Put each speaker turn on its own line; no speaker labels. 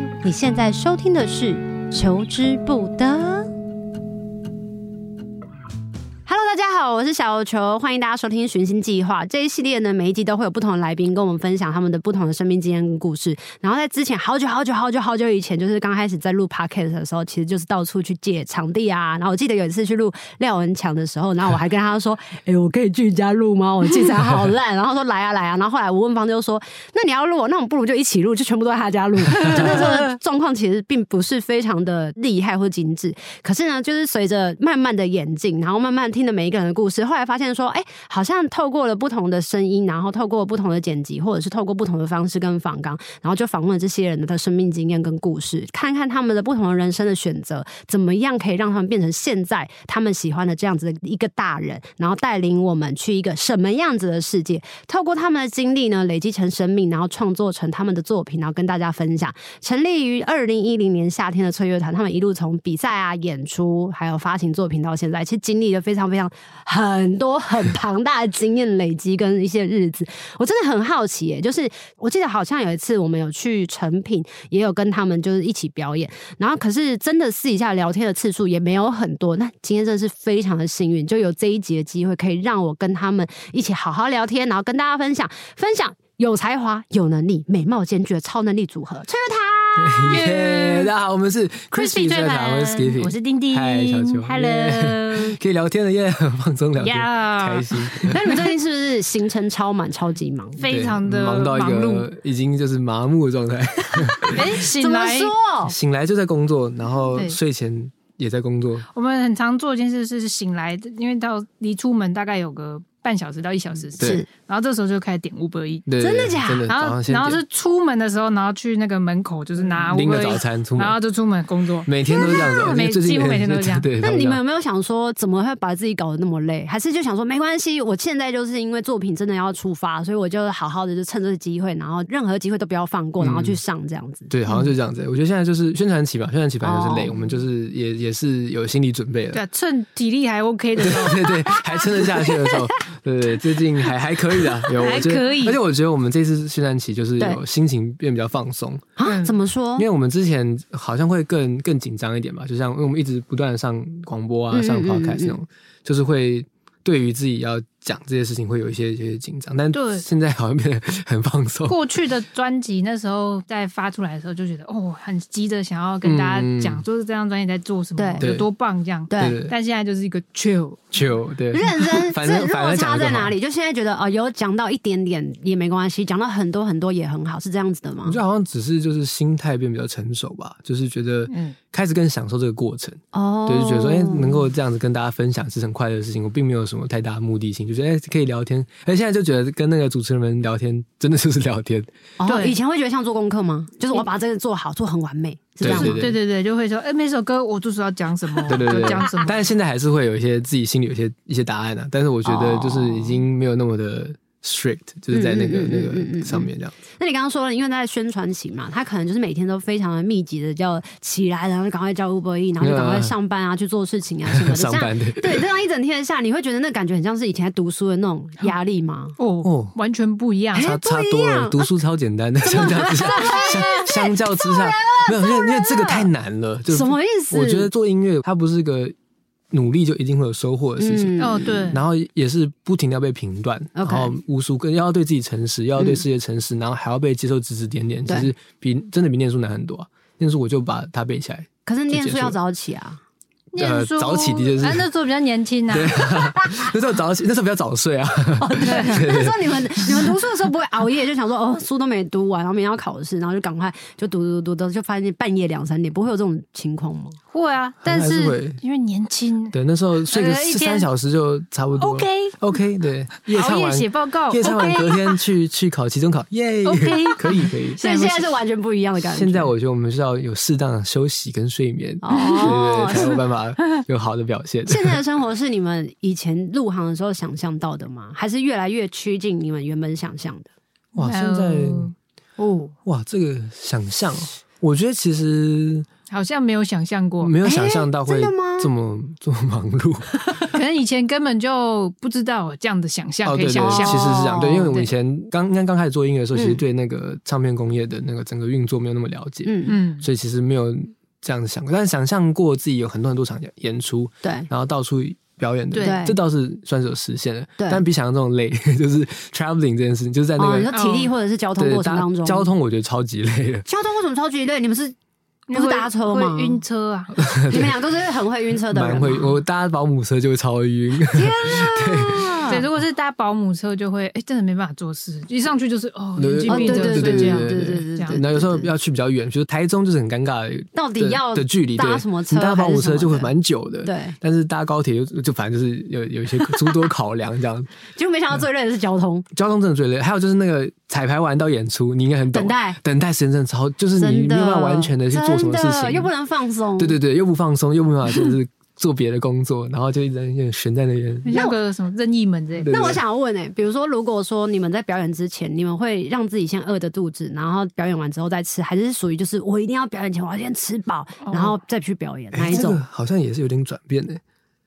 你现在收听的是《求之不得》。Hello，大家好，我是小球，欢迎大家收听《寻星计划》这一系列呢，每一集都会有不同的来宾跟我们分享他们的不同的生命经验跟故事。然后在之前好久好久好久好久以前，就是刚开始在录 podcast 的时候，其实就是到处去借场地啊。然后我记得有一次去录廖文强的时候，然后我还跟他说：“ 哎、我可以去你家录吗？我器材好烂。”然后说：“来啊来啊。”然后后来我问方就说：“那你要录哦，那我们不如就一起录，就全部都在他家录。” 就那时候的状况其实并不是非常的厉害或精致，可是呢，就是随着慢慢的演进，然后慢慢听的每一个人的故事，后来发现说，哎、好像透过了不同的声音，然后透过不同的剪辑，或者是透过不同的方式跟访纲，然后就访问了这些人的生命经验跟故事，看看他们的不同的人生的选择，怎么样可以让他们变成现在他们喜欢的这样子的一个大人，然后带领我们去一个什么样子的世界，透过他们的经历呢，累积成生命，然后创作成他们的作品，然后跟大家分享。成立于二零一零年夏天的翠乐团，他们一路从比赛啊、演出，还有发行作品到现在，其实经历了非常非常很多很庞大的经验累积跟一些日子。我真的很好奇、耶，就是我记得好像有一次我们有去成品，也有跟他们就是一起表演，然后可是真的私底下聊天的次数也没有很多。那今天真的是非常的幸运，就有这一集的机会可以让我跟他们一起好好聊天，然后跟大家分享分享。有才华、有能力、美貌兼具的超能力组合，翠乐团。
耶！大家好，我们是
Crispy 最
最
烦，
我是 Skippy，
我是丁丁
嗨，小球耶
，Hello，
可以聊天了耶，很 放松聊天，
Yeah
开心，
那你们最近是不是行程超满、超级忙？
非常的
对忙到一
碌，
个已经就是麻木的状态，
哎，醒
怎么
来，
说？
醒来就在工作，然后
对
睡前也在工作，
我们很常做一件事是醒来，因为到离出门大概有个半小时到一小时，
对
是
然后这时候就开始点 Uber E，
对，
真的
对
假
真的，
然
早
后
上先
然后
点嗯
是出门的时候，然后去那个门口就是拿
拎个
Uber
早
E，
餐嗯出门
然，后就出门工作。
每天都是这 样子，我觉
每
得最近
几乎每天都
对
这 样
对，
那你们
差
有没有想说，怎么会把自己搞得那么累？还是就想说，没关系，我现在就是因为作品真的要出发，所以我就好好的就趁这个机会，然后任何机会都不要放过，
嗯
然后去上这样子
不多。对，好像就这样
嗯
子。我觉得现在就是宣传期吧，宣传期反正就是累，
哦
我们就是也也是有心理准备了
对。啊，趁体力还 OK 的时候，
对对对，还撑得下去的时候，对对，最近还还可以的，有
还
我觉得
可以
而且我觉得我们这次宣传期就是
对
有心情变比较放松，
啊？
嗯
怎么说
因？为我们之前好像会更更紧张一点吧，就像因为我们一直不断的上广播
嗯
啊，
嗯
上
嗯
podcast
嗯
那种，就是会对于自己要讲这些事情会有一些有一些紧张，但
对
现在好像变得很放松。
过去的专辑那时候在发出来的时候就觉得哦，很急着想要跟大家讲，
嗯
就是这张专辑在做什么，
对
有多棒这样。
对
对，
对对
但现在就是一个 chill，
就对，
认真，
反
这
正反
落差
正讲得
在
更好
哪里？就现在觉得哦，有讲到一点点也没关系，讲到很多很多也很好，是这样子的吗
我觉？得好像只是就是心态变比较成熟吧，就是觉得
嗯
开始更享受这个过程。
哦，
对，就觉得说，哎、能够这样子跟大家分享是很快乐的事情，我并没有什么太大的目的性，就觉得哎、可以聊天。而现在就觉得跟那个主持人们聊天，真的就是聊 天，
哦
对
以前会觉得像做功课吗？就是我要把这个做好，做很完美，是这样
就
吗
是
对
对对对，就会说，哎，每首歌我就是要讲什么，
对对对
就讲什么。
但是现在还是会有一些自己心里有一些一些答案啊，但是我觉得就是已经没有那么的 strict，就是在那个、
哦嗯嗯嗯嗯嗯嗯
那个上面这样。
那你刚刚说了，因为在宣传期嘛，他可能就是每天都非常的密集的要起来，然后赶快叫 Uber E，然后就赶快上班啊，去做事情啊 什么的。
上班
这样
对
对，这样一整天下，你会觉得那感觉很像是以前在读书的那种压力吗？
哦
哦，
完全不一
哎
差
样。
差多了，读书超简单的，相较之下， 相相较之下，没有，因为因为这个太难了，就是
什么意思？
我觉得做音乐它不是一个努力就一定会有收获的事情，
嗯
哦，对，
然后也是不停的要被评断，然
OK
后无数个要对自己诚实，要对世界诚实，然后还要被接受指指点点，其
对
实比真的比念书难很多啊。念书我就把它背起来，
可是念书要早起啊，
念书
呃早起的确是
啊那时候比较年轻啊，
那时候早起，那时候比较早睡啊，
那时候你们你们读书的时候不会熬夜，就想说哦书都没读完，然后明天要考试，然后就赶快就读读读读，就发现半夜两三点，不会有这种情况吗？
会啊， 但
还是
是
会
因为年轻
对，那时候睡个
呃一
四
天
三小时就差不多
，OK，
OK，对，夜
熬
唱
夜
完，
写报告
夜唱完隔
，OK，
天去去考期中考，耶
OK
可以可以。
所以现在是完全不一样的感觉。
现在我觉得我们是要有适当的休息跟睡眠，
哦
对对，才有办法有好的表现。
现在的生活是你们以前入行的时候想象到的吗？还是越来越趋近你们原本想象的？
哇，现在
哦，
哇，这个想象哦，我觉得其实
好像没有想象过，
没有想象到会
哎诶真的吗
这么这么忙碌。
可能以前根本就不知道有这样的想象
哦，
可
对
以
对，
想象哦
其。实是这样，对，因为我以
对
前刚刚刚开始做音乐的时候，其实
嗯
对那个唱片工业的那个整个运作没有那么了解，
嗯嗯，
嗯，
所以其实没有这样想过，但是想象过自己有很多很多场演出，
对，
然后到处表演的，
对
这倒是算是有实现了。
对
但比想象中累， 就是 traveling 这件事情，就是在那
哦，你
个、
说体力或者是交通
对
过程
搭
当中，
交通我觉得超级累的。
交通为什么超级累？你们是不
因
是
为
搭车吗
会？晕车啊，
你们俩都是很会晕车的人
蛮
吗，
会，我搭保姆车就会超晕，
啊
对，如果是搭保姆车就会，哎，真的没办法做事，一上去就是哦，
对
眼睛
哦，
闭
对
着
对对
睡
对
觉，
对对对
这样
对，
那有时候
对对
要去比较远，就是台中就是很尴尬的
到底
的
要
的距离，
搭
对
什么车
你搭保姆车
还是什
就会
么的
蛮久的，。
对，
但是搭高铁就就反正就是有有一些诸多考量，这样
结果没想到最累的是交通，
交通真的最累。还有就是那个彩排完到演出，你应该很懂
等待
等待时间真的超，就是你
真
没
的
有办法完全的去做什么事
真的
情，
又不能放松，
对对对，又不放松，又没办法就是做别的工作，然后就一直在那边悬在那 边。
很像个什么任意门之类的。
对
那
对
我想要问诶、欸比如说，如果说你们在表演之前，你们会让自己先饿着肚子，然后表演完之后再吃，还是属于就是我一定要表演前我要先吃饱，
哦
然后再去表演哪
哎，
一
这个
种？
好像也是有点转变的。